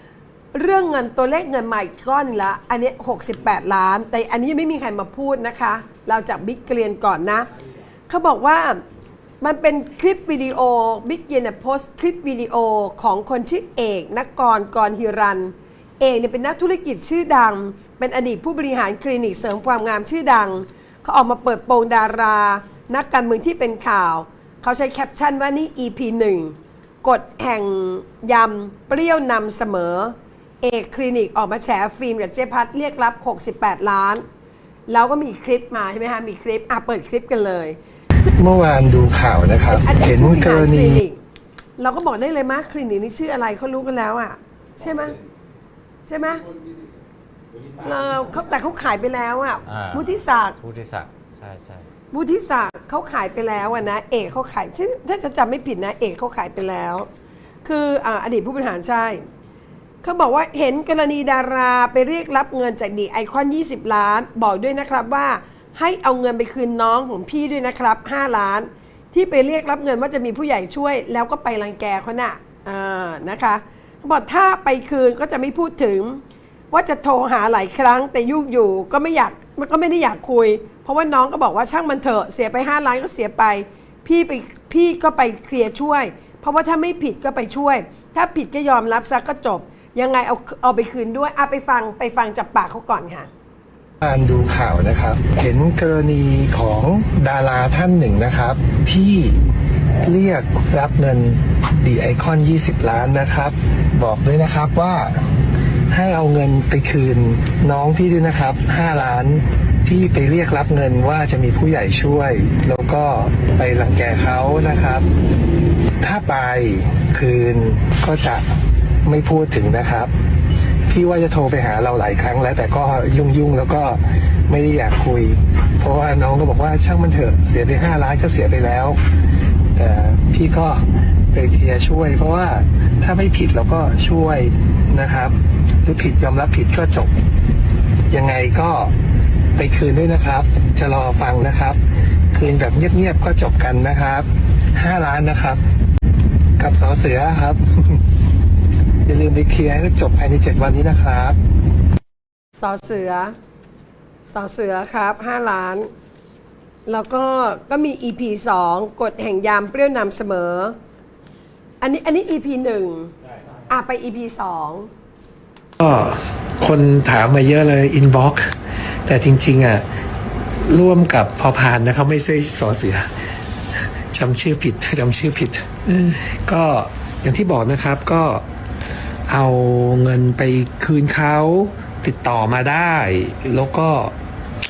เรื่องเงินตัวเลขเงินใหม่ก้อนละ อันนี้ 68 ล้าน แต่อันนี้ยังไม่มีใครมาพูดนะคะ เราจากบิ๊กเกรียนก่อนนะ เขาบอกว่ามันเป็นคลิปวิดีโอบิ๊กเกรียนโพสต์คลิปวิดีโอของคนชื่อเอกนักกรกรฮิรันเอกเนี่ยเป็นนักธุรกิจชื่อดัง เป็นอดีตผู้บริหารคลินิกเสริมความงามชื่อดัง เขาออกมาเปิดโปงดารา นักการเมืองที่เป็นข่าว เขาใช้แคปชั่นว่านี่ EP 1กฎแห่งยำเปรี้ยวนำเสมอ เอกคลินิกออกมาแฉฟิล์มกับเจ๊พัดเรียกรับ 68 ล้าน แล้วก็มีคลิปมาใช่ไหมคะมีคลิปอะเปิดคลิปกันเลยเมื่อวานดูข่าวนะครับอันนี้เห็นผู้บริกหารรคณีลินิกเราก็บอกได้เลยมะคลินิกนี้ชื่ออะไรเขารู้กันแล้วอะ ใช่ไหมใช่ไหม เออเขาแต่เขาขายไปแล้วอะอ่า วุฒิศักดิ์ ผู้ที่ศักดิ์ใช่ใช่วุฒิศักดิ์เขาขายไปแล้วอะนะเอกเขาขายซึ่งถ้าจะจำไม่ผิดนะเอกเขาขายไปแล้ว คืออ่าอดีตผู้บริหารใช่เขาบอกว่าเห็นกรณีดาราไปเรียกรับเงินจากดีไอคอน 20 ล้าน บอกด้วยนะครับว่าให้เอาเงินไปคืนน้องของพี่ด้วยนะครับ 5 ล้าน ที่ไปเรียกรับเงินว่าจะมีผู้ใหญ่ช่วย แล้วก็ไปรังแกเขาน่ะอ่านะคะเขาบอกถ้าไปคืนก็จะไม่พูดถึง ว่าจะโทรหาหลายครั้งแต่ยุ่งอยู่ก็ไม่อยากมันก็ไม่ได้อยากคุย เพราะว่าน้องก็บอกว่าช่างมันเถอะเสียไป5ล้านก็เสียไป พี่ไปพี่ก็ไปเคลียร์ช่วย เพราะว่าถ้าไม่ผิดก็ไปช่วย ถ้าผิดก็ยอมรับซะก็จบ ยังไงเอาเอาไปคืนด้วยอะไปฟังไปฟังจากปากเขาก่อนค่ะ การดูข่าวนะครับ เห็นกรณีของดาราท่านหนึ่งนะครับ ที่เรียกรับเงินดีไอคอน 20 ล้านนะครับ บอกด้วยนะครับว่า ให้เอาเงินไปคืนน้องที่ด้วยนะครับ 5 ล้านที่ไปเรียกรับเงินว่าจะมีผู้ใหญ่ช่วย แล้วก็ไปหลังแกเขานะครับ ถ้าไปคืนก็จะไม่พูดถึงนะครับ พี่ว่าจะโทรไปหาเราหลายครั้งแล้ว แต่ก็ยุ่งยุ่งแล้วก็ไม่ได้อยากคุย เพราะว่าน้องก็บอกว่าช่างมันเถอะเสียไปห้าล้านก็เสียไปแล้วแต่พี่ก็ไปเคลียร์ช่วย เพราะว่าถ้าไม่ผิดเราก็ช่วยนะครับ หรือผิดยอมรับผิดก็จบ ยังไงก็ไปคืนด้วยนะครับ จะรอฟังนะครับ คืนแบบเงียบๆก็จบกันนะครับห้าล้านนะครับ กับสอเสือครับ อย่าลืมไปเคลียร์ให้จบภายในเจ็ดวันนี้นะครับสอเสือสอเสือครับ5ล้าน แล้วก็ก็มี EP 2กฎแห่งยามเปรี้ยวนำเสมอ อันนี้อันนี้ EP 1อะไป EP 2 ก็คนถามมาเยอะเลยอินบ็อกแต่จริง ๆ อะ ร่วมกับพอพานนะครับไม่ใช่สอเสือจำชื่อผิดจำชื่อผิดก็อย่างที่บอกนะครับก็เอาเงินไปคืนเขาติดต่อมาได้ แล้วก็